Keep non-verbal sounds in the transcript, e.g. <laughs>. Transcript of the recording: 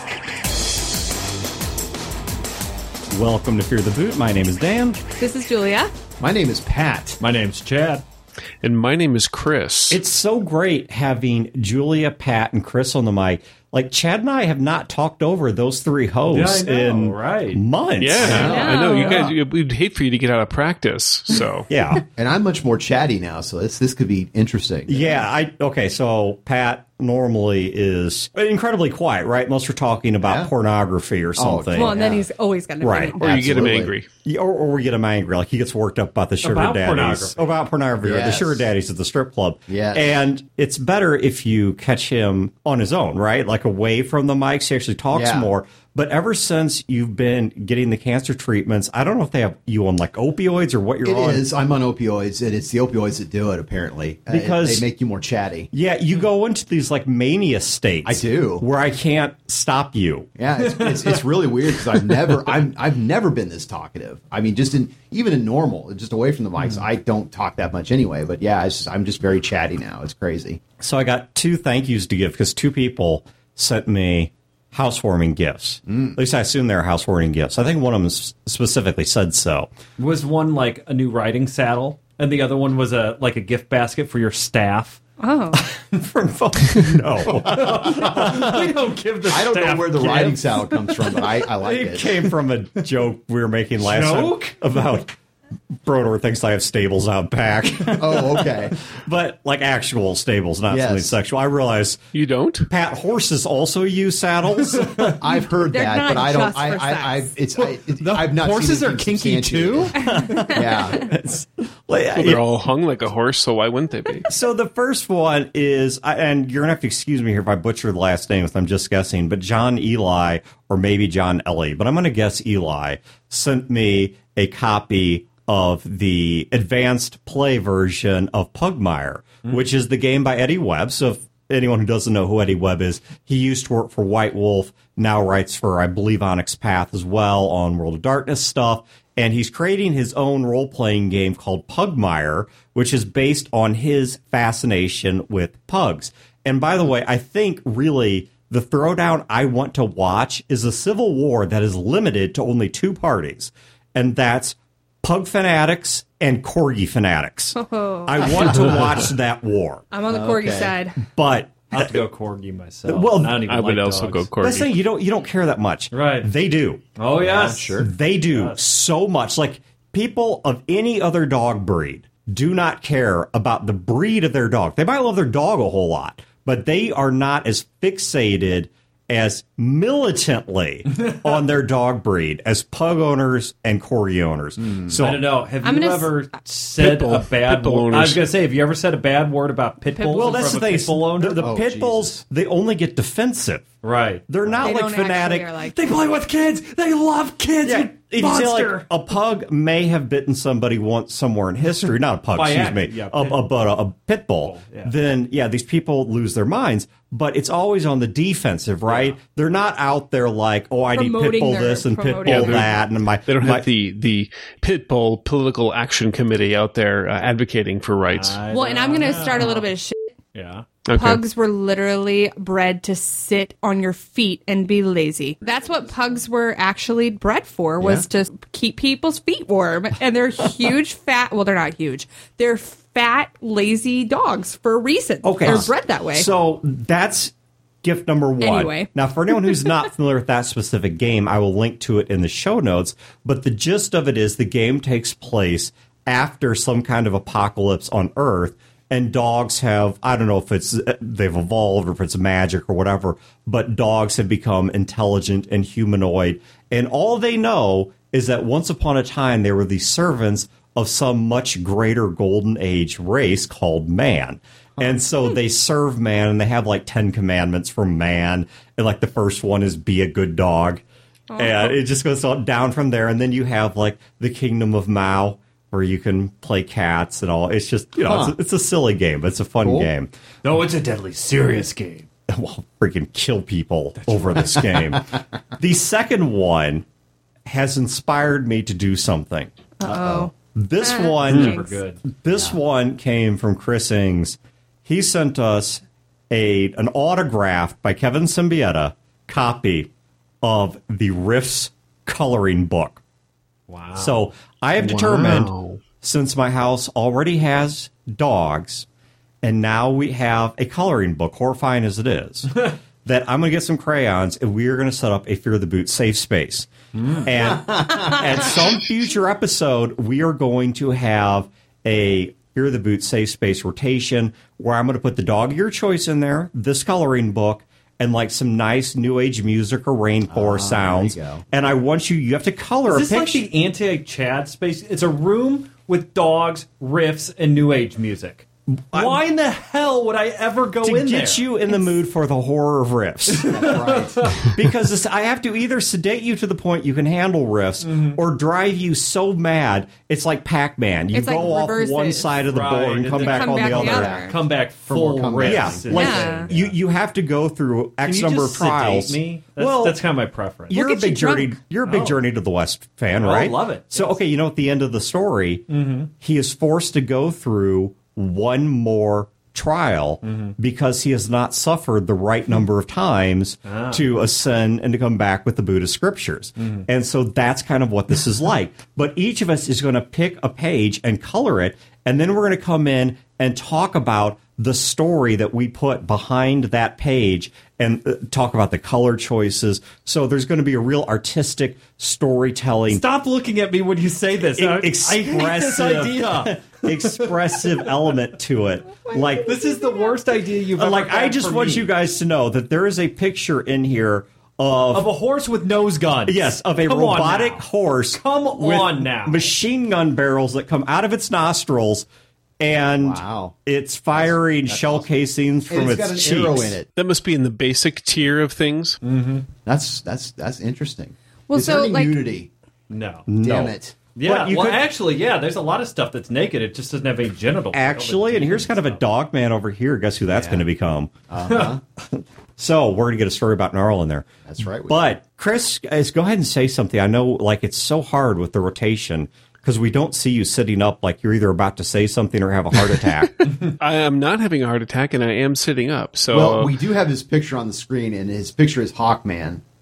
Welcome to Fear the Boot. My name is Dan. This is Julia. My name is Pat. My name's Chad. And my name is Chris. It's so great having Julia, Pat, and Chris on the mic. Like Chad and I have not talked over those three hosts Yeah, I know, in right. months. yeah, Yeah. I know. You Yeah. guys, it- we'd hate for you to get out of practice. So <laughs> yeah, And I'm much more chatty now, so this this could be interesting. yeah. I okay. So Pat normally is incredibly quiet, right? Unless we're talking about Yeah. Oh, pornography or something, Well, and then Yeah. he's always going to Right. or you get him Absolutely. angry. Yeah, or, or we get him angry. Like he gets worked up about the sugar About daddies, Oh, pornography. about pornography, or the Yes. sugar daddies at the strip club. Yes. and it's better if you catch him on his own, right? Like away from the mics, he actually talks Yeah. more. But ever since you've been getting the cancer treatments, I don't know if they have you on like opioids or what you're It on. is. I'm on opioids, and it's the opioids that do it. Apparently, Uh, Because- they make you more chatty. Yeah, you go into these like mania states. I do. where I can't stop you. Yeah, it's, it's, it's really weird because I've never I'm I've never been this talkative. I mean, just in even in normal, just away from the mics, Hmm. I don't talk that much anyway. But yeah, it's just, I'm just very chatty now. It's crazy. So I got two thank yous to give because two people sent me housewarming gifts. At least I assume they're housewarming gifts. I think one of them s- specifically said so. <laughs> Was one like a new riding saddle, and the other one was a like a gift basket for your <laughs> staff. Oh, From folk- no, we don't give the. I don't know staff where the riding gifts. saddle comes from, but I, I like <laughs> it it. came from a joke we were making last Joke? time about Brodor thinks I have stables out back, <laughs> Oh, okay. but like actual stables, not Yes. something sexual. I realize. You don't? Pat, horses also use saddles. I've heard They're that, not but I don't. just I, for I, I, sex. it's, I, it, I've not. horses seen are anything kinky too? substantiated. yeah, Well, they're all hung like a horse, so why wouldn't they be? So the first one is, I- and you're gonna have to excuse me here if I butcher the last name, if I'm just guessing, but John Eli or maybe John Ellie, but I'm gonna guess Eli sent me a copy of the advanced play version of Pugmire, which is the game by Eddie Webb. So if anyone who doesn't know who Eddie Webb is, he used to work for White Wolf, now writes for, I believe, Onyx Path as well on World of Darkness stuff. And he's creating his own role playing game called Pugmire, which is based on his fascination with pugs. And by the way, I think really the throwdown I want to watch is a civil war that is limited to only two parties, and that's pug fanatics and corgi fanatics. I want to watch that war, I'm on the corgi Okay. side. but I have to <laughs> go corgi myself. Well, Well, I, don't even I would like also dogs. go that's the corgi. thing you don't you don't care that much, Right. They do. Oh yes, sure. They do so much. Like people of any other dog breed do not care about the breed of their dog. They might love their dog a whole lot, but they are not as fixated as <laughs> militantly on their dog breed as pug owners and corgi owners. So Hmm. I don't know. Have I'm you gonna s- ever said Pitbull. a bad Pitbull word? I owners. was gonna say, have you ever said a bad word about pit bulls? well, in that's the front of thing. a Pit bull owner? The, the Oh, pit bulls they only get defensive. right. They're not They like don't actually fanatic. are like- They play with kids. They love kids. Yeah, you if you say, like, monster. a pug may have bitten somebody once somewhere in history, not a pug, By excuse me, accident, yeah, a, pit- a- but a, a pit bull, yeah. then yeah, these people lose their minds. But it's always on the defensive, right? They're not out there like, oh, I need pit Promoting bull their- this and pit bull promoting their- that, and my They don't my, have the the Pitbull Political Action Committee out there uh, advocating for rights. I Well, and I'm don't going to know. start a little bit of shit. Yeah. okay. Pugs were literally bred to sit on your feet and be lazy. That's what pugs were actually bred for was to keep people's feet warm. And they're huge fat, well they're not huge. They're fat lazy dogs for a reason. Okay. They're bred that way. So that's gift number one. Anyway. Now, for anyone who's <laughs> not familiar with that specific game, I will link to it in the show notes. But the gist of it is the game takes place after some kind of apocalypse on Earth. And dogs have, I don't know if it's uh, they've evolved or if it's magic or whatever, but dogs have become intelligent and humanoid. And all they know is that once upon a time they were the servants of some much greater golden age race called man. And so they serve man and they have like 10 commandments from man. And like the first one is be a good dog. And it just goes on down from there. And then you have like the kingdom of Mao where you can play cats and all. It's just, you know, it's, a, it's a silly game, but it's a fun game. No, it's a deadly serious game. <laughs> well, freaking kill people over this <laughs> game. the second one has inspired me to do something. Oh. This Ah, one, Never Super good. this one came from Chris Ings. He sent us a an autographed by Kevin Symbieta copy of the Riffs coloring book. Wow. So I have determined since my house already has dogs, and now we have a coloring book, horrifying as it <laughs> is, that I'm going to get some crayons and we are going to set up a Fear the Boot safe space. Mm. <laughs> And at some future episode, we are going to have a Fear the Boot safe space rotation where I'm going to put the dog of your choice in there, this coloring book, and like some nice new age music or rainforest Ah, sounds. go. And I want you, you have to color Is a this picture. like the anti-Chad space? It's a room with dogs, riffs, and New Age music. Why in the hell would I ever go to in get there? you in the mood for the horror of <laughs> riffs <laughs> because this, i have to either sedate you to the point you can handle riffs Mm-hmm. or drive you so mad it's like pac-man you It's like go off reverses. one side of the Right, board and and come then back come on back the the other other. come back more full comebacks. yeah riffs. like Yeah. you you have to go through Can x you number just of trials sedate me? That's, well that's kind of my preference. you're We'll a get big you journey. drunk. You're a big Oh. journey to the West fan, Oh, right? love it. So Yes. Mm-hmm. okay, you know at the end of the story, he is forced to go through one more trial Mm-hmm. because he has not suffered the right number of times Ah. to ascend and to come back with the Buddhist scriptures. Mm-hmm. And so that's kind of what this <laughs> is like. But each of us is going to pick a page and color it, and then we're going to come in and talk about the story that we put behind that page and uh, talk about the color choices. So there's going to be a real artistic storytelling, Stop looking at me when you say this. E- <laughs> I, I hate this expressive. <laughs> idea. <laughs> expressive element to it. Like Oh uh, This is the worst idea you've ever. like I had just for want me. you guys to know that there is a picture in here of, of a horse with nose guns. yes, of a Come on robotic now. horse Come with on now. machine gun barrels that come out of its nostrils and Wow. it's firing shell casings And from it's got an its arrow cheeks. in it. That must be in the basic tier of things. That's that's that's interesting. Well, Is so, there any like- nudity? No. Damn No. it! Yeah. But you well, could- actually, yeah. There's a lot of stuff that's naked. It just doesn't have any genitals. Actually, and here's kind of a dog man over here. Guess who that's going to become? <laughs> so we're going to get a story about Gnarl in there. That's right. we- But Chris, guys, go ahead and say something. I know, like it's so hard with the rotation because we don't see you sitting up like you're either about to say something or have a heart attack. I am not having a heart attack, and I am sitting up. So well, we do have his picture on the screen, and his picture is Hawkman